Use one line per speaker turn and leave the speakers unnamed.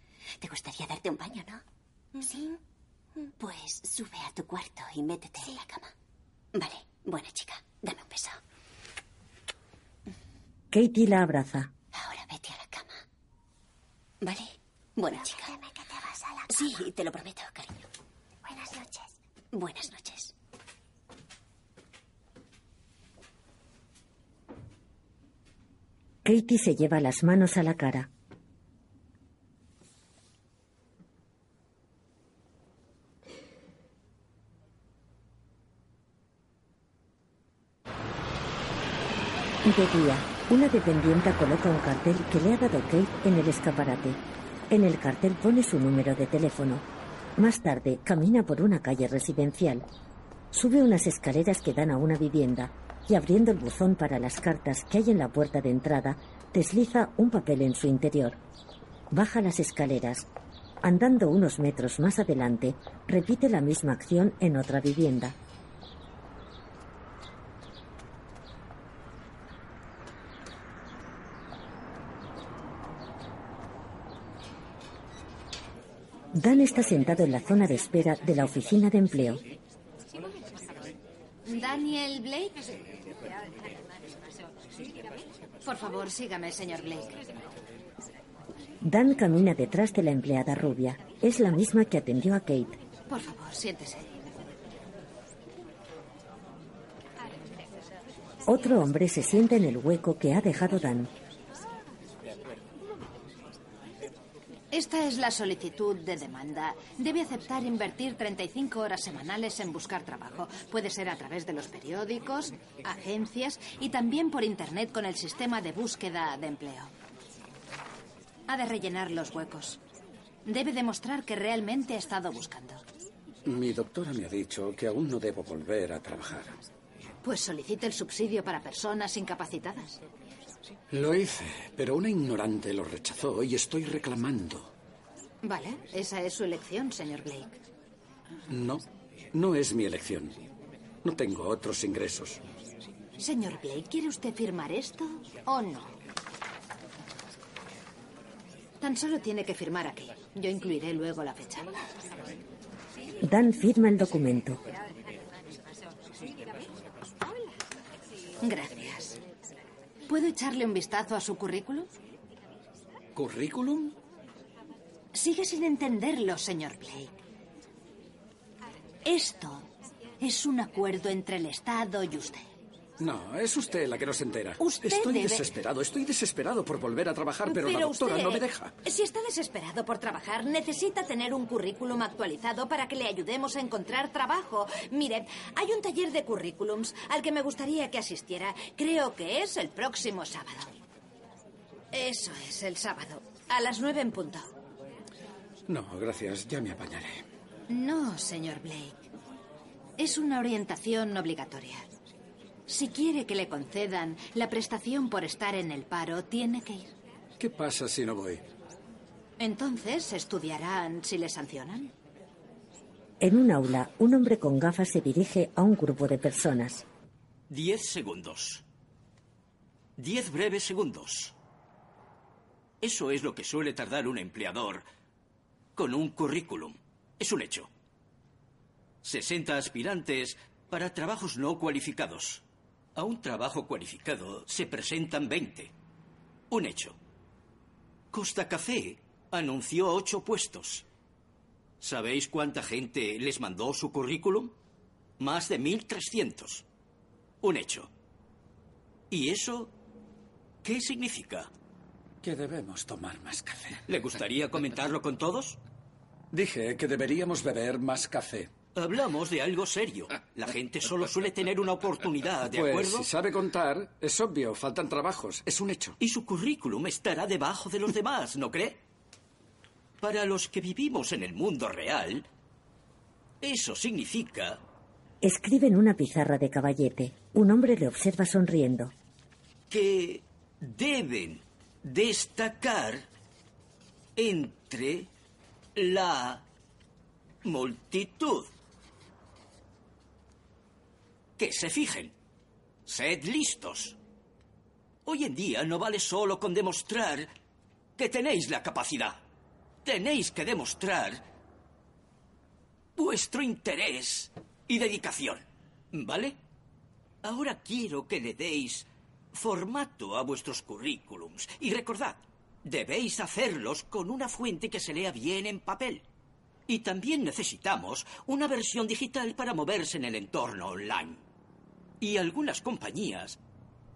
¿Te gustaría darte un baño, no? Sí. Pues sube a tu cuarto y métete en la cama. Vale, buena chica, dame un beso.
Katie la abraza.
Ahora vete a la cama. ¿Vale? Buena chica. Sí, te lo prometo, cariño.
Buenas noches.
Buenas noches.
Katie se lleva las manos a la cara. De día, una dependienta coloca un cartel que le ha dado Kate en el escaparate. En el cartel pone su número de teléfono. Más tarde, camina por una calle residencial. Sube unas escaleras que dan a una vivienda y abriendo el buzón para las cartas que hay en la puerta de entrada, desliza un papel en su interior. Baja las escaleras. Andando unos metros más adelante, repite la misma acción en otra vivienda. Dan está sentado en la zona de espera de la oficina de empleo.
Daniel Blake. Por favor, sígame, señor Blake.
Dan camina detrás de la empleada rubia. Es la misma que atendió a Kate.
Por favor, siéntese.
Otro hombre se sienta en el hueco que ha dejado Dan.
Esta es la solicitud de demanda. Debe aceptar invertir 35 horas semanales en buscar trabajo. Puede ser a través de los periódicos, agencias y también por Internet con el sistema de búsqueda de empleo. Ha de rellenar los huecos. Debe demostrar que realmente ha estado buscando.
Mi doctora me ha dicho que aún no debo volver a trabajar.
Pues solicite el subsidio para personas incapacitadas.
Lo hice, pero una ignorante lo rechazó y estoy reclamando.
Vale, esa es su elección, señor Blake.
No, no es mi elección. No tengo otros ingresos.
Señor Blake, ¿quiere usted firmar esto o no? Tan solo tiene que firmar aquí. Yo incluiré luego la fecha.
Dan firma el documento.
Gracias. ¿Puedo echarle un vistazo a su currículum?
¿Currículum?
Sigue sin entenderlo, señor Blake. Esto es un acuerdo entre el Estado y usted.
No, es usted la que no se entera.
Usted
estoy
debe-
desesperado, estoy desesperado por volver a trabajar, pero, la doctora
usted,
no me deja.
Si está desesperado por trabajar, necesita tener un currículum actualizado para que le ayudemos a encontrar trabajo. Mire, hay un taller de currículums al que me gustaría que asistiera. Creo que es el próximo sábado. Eso es, el sábado, a las nueve en punto.
No, gracias, ya me apañaré.
No, señor Blake. Es una orientación obligatoria. Si quiere que le concedan la prestación por estar en el paro, tiene que ir.
¿Qué pasa si no voy?
Entonces, ¿estudiarán si le sancionan?
En un aula, un hombre con gafas se dirige a un grupo de personas.
Diez segundos. Diez breves segundos. Eso es lo que suele tardar un empleador con un currículum. Es un hecho. 60 aspirantes para trabajos no cualificados. A un trabajo cualificado se presentan 20. Un hecho. Costa Café anunció ocho puestos. ¿Sabéis cuánta gente les mandó su currículum? Más de 1.300. Un hecho. ¿Y eso qué significa?
Que debemos tomar más café.
¿Le gustaría comentarlo con todos?
Dije que deberíamos beber más café.
Hablamos de algo serio. La gente solo suele tener una
Ah,
oportunidad, ¿de
pues
acuerdo?
si sabe contar, es obvio, faltan trabajos, es un hecho.
Y su currículum estará debajo de los demás, ¿no cree? Para los que vivimos en el mundo real, eso significa
Escribe en una pizarra de caballete. Un hombre le observa sonriendo.
que deben destacar entre la multitud. Que se fijen. Sed listos. Hoy en día no vale solo con demostrar que tenéis la capacidad. Tenéis que demostrar vuestro interés y dedicación. ¿Vale? Ahora quiero que le deis formato a vuestros currículums. Y recordad, debéis hacerlos con una fuente que se lea bien en papel. Y también necesitamos una versión digital para moverse en el entorno online. Y algunas compañías